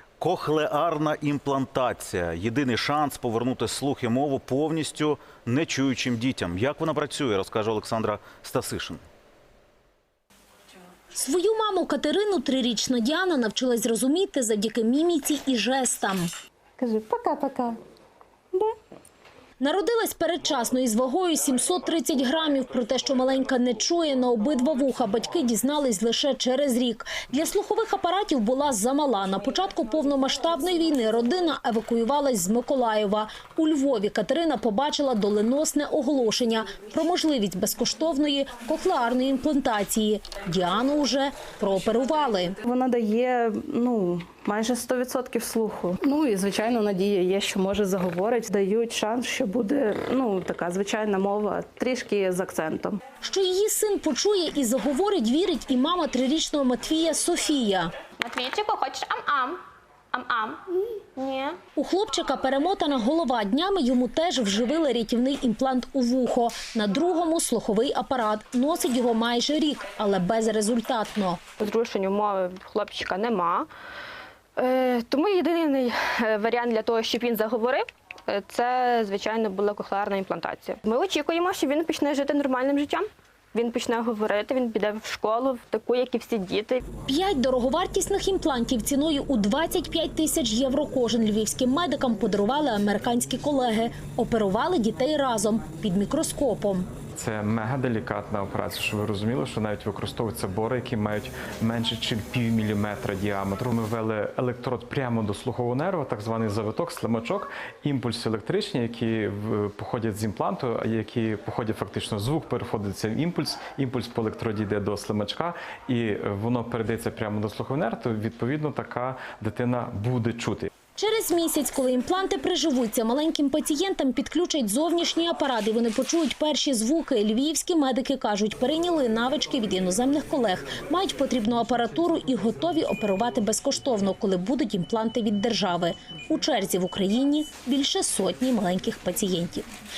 Кохлеарна імплантація єдиний шанс повернути слух і мову повністю нечуючим дітям. Як вона працює, розкаже Олександра Стасишин. Свою маму Катерину трирічна Діана навчилась зрозуміти завдяки міміці і жестам. Кажи пока-пока. Народилась передчасно із вагою 730 грамів. Про те, що маленька не чує на обидва вуха, батьки дізнались лише через рік. Для слухових апаратів була замала. На початку повномасштабної війни родина евакуювалась з Миколаєва. У Львові Катерина побачила доленосне оголошення про можливість безкоштовної кохлеарної імплантації. Діану вже прооперували. Вона дає ну майже 100% слуху. Ну і звичайно, надія є, що може заговорить. Дають шанс, що буде ну така звичайна мова, трішки з акцентом. Що її син почує і заговорить, вірить і мама трирічного Матвія Софія. Матвійчику, хочеш ам-ам? Ам-ам? Ні. У хлопчика перемотана голова. Днями йому теж вживили рятівний імплант у вухо. На другому слуховий апарат. Носить його майже рік, але безрезультатно. Зрушень умови в хлопчика нема. Е, тому єдиний е, варіант для того, щоб він заговорив, це, звичайно, була кохлеарна імплантація. Ми очікуємо, що він почне жити нормальним життям. Він почне говорити, він піде в школу, в таку, як і всі діти. П'ять дороговартісних імплантів ціною у 25 тисяч євро кожен львівським медикам подарували американські колеги. Оперували дітей разом під мікроскопом. Це мегаделікатна операція, щоб ви розуміли, що навіть використовуються бори, які мають менше ніж пів міліметра діаметру. Ми ввели електрод прямо до слухового нерва, так званий завиток, слимачок, імпульси електричні, які в- походять з імпланту, які походять фактично звук, переходить цей імпульс. Імпульс по електроді йде до слимачка, і е, воно передається прямо до слухового нерва. То відповідно така дитина буде чути. Через місяць, коли імпланти приживуться, маленьким пацієнтам підключать зовнішній апарат і вони почують перші звуки. Львівські медики кажуть, перейняли навички від іноземних колег, мають потрібну апаратуру і готові оперувати безкоштовно, коли будуть імпланти від держави. У черзі в Україні більше сотні маленьких пацієнтів.